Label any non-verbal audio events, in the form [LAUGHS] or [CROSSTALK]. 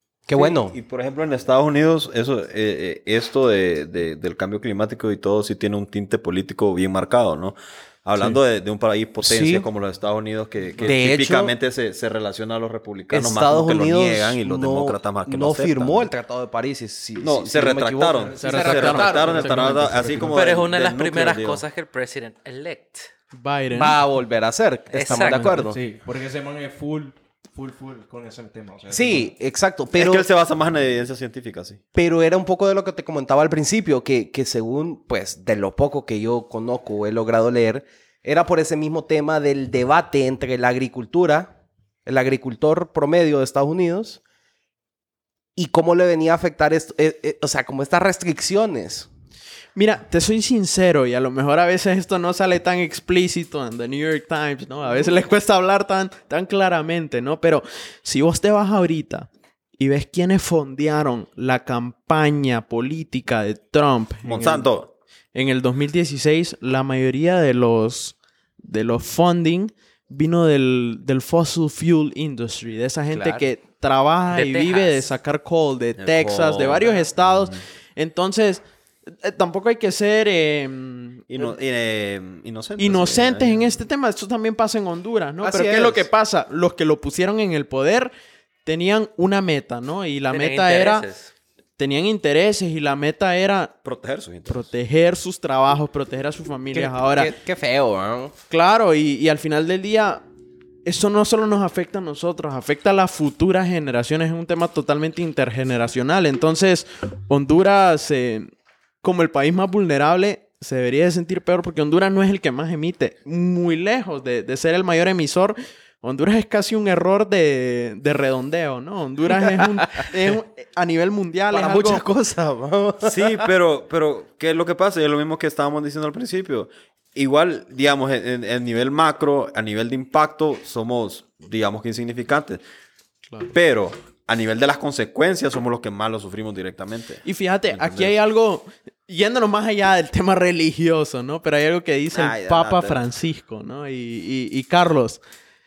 Qué bueno. Y por ejemplo en Estados Unidos, eso, eh, eh, esto de, de- del cambio climático y todo sí tiene un tinte político bien marcado, ¿no? Hablando de, de un país potencia Sí. como los Estados Unidos, que, que De hecho, típicamente se, se relaciona a los republicanos más Estados como que Unidos lo niegan y los no, demócratas más que no lo aceptan. firmó el Tratado de París. si- si- No, si- se si no me retractaron. Se, Se retractaron, retractaron, el tratado, exactamente. así como Pero es una de las primeras digo. cosas que el president elect. Biden. Va a volver a hacer. Estamos de acuerdo. Sí, Sí, porque ese man es full, full, full con ese tema. O sea, exacto. es Pero, que él se basa más en evidencia científica, sí. pero era un poco de lo que te comentaba al principio, que, que según, pues, de lo poco que yo conozco o he logrado leer, era por ese mismo tema del debate entre la agricultura, el agricultor promedio de Estados Unidos, y cómo le venía a afectar esto, eh, eh, o sea, como estas restricciones. Mira, te soy sincero y a lo mejor a veces esto no sale tan explícito en The New York Times, ¿no? A veces les cuesta hablar tan, tan claramente, ¿no? Pero si vos te vas ahorita y ves quiénes fondearon la campaña política de Trump en el- Monsanto. en el 2016, la mayoría de los, de los funding vino del, del fossil fuel industry, de esa gente Claro. que trabaja De y vive de sacar coal, de El Texas, de varios estados. Entonces, eh, tampoco hay que ser eh, Ino- eh, inocentes. inocentes en este tema. Esto también pasa en Honduras, ¿no? Así Pero ¿qué es lo que pasa? Los que lo pusieron en el poder tenían una meta, ¿no? Y la Tenían meta era... intereses. Tenían intereses y la meta era Proteger sus intereses. proteger sus trabajos, proteger a sus familias. Ahora, qué, qué feo, ¿no? claro, y, y al final del día, eso no solo nos afecta a nosotros, afecta a las futuras generaciones. Es un tema totalmente intergeneracional. Entonces, Honduras, eh, como el país más vulnerable, se debería de sentir peor porque Honduras no es el que más emite. Muy lejos de, de ser el mayor emisor. Honduras es casi un error de, de redondeo, ¿no? Honduras es, un, [LAUGHS] es un- a nivel mundial. Para es algo- muchas cosas, vamos. Sí, pero, pero, ¿qué es lo que pasa? Es lo mismo que estábamos diciendo al principio. Igual, digamos, en, en- nivel macro, a nivel de impacto, somos, digamos que insignificantes. Pero a nivel de las consecuencias, somos los que más lo sufrimos directamente. Y fíjate, ¿Me aquí hay algo, yéndonos más allá del tema religioso, ¿no? Pero hay algo que dice Ay, el Papa. Francisco, ¿no? Y, y- y Carlos,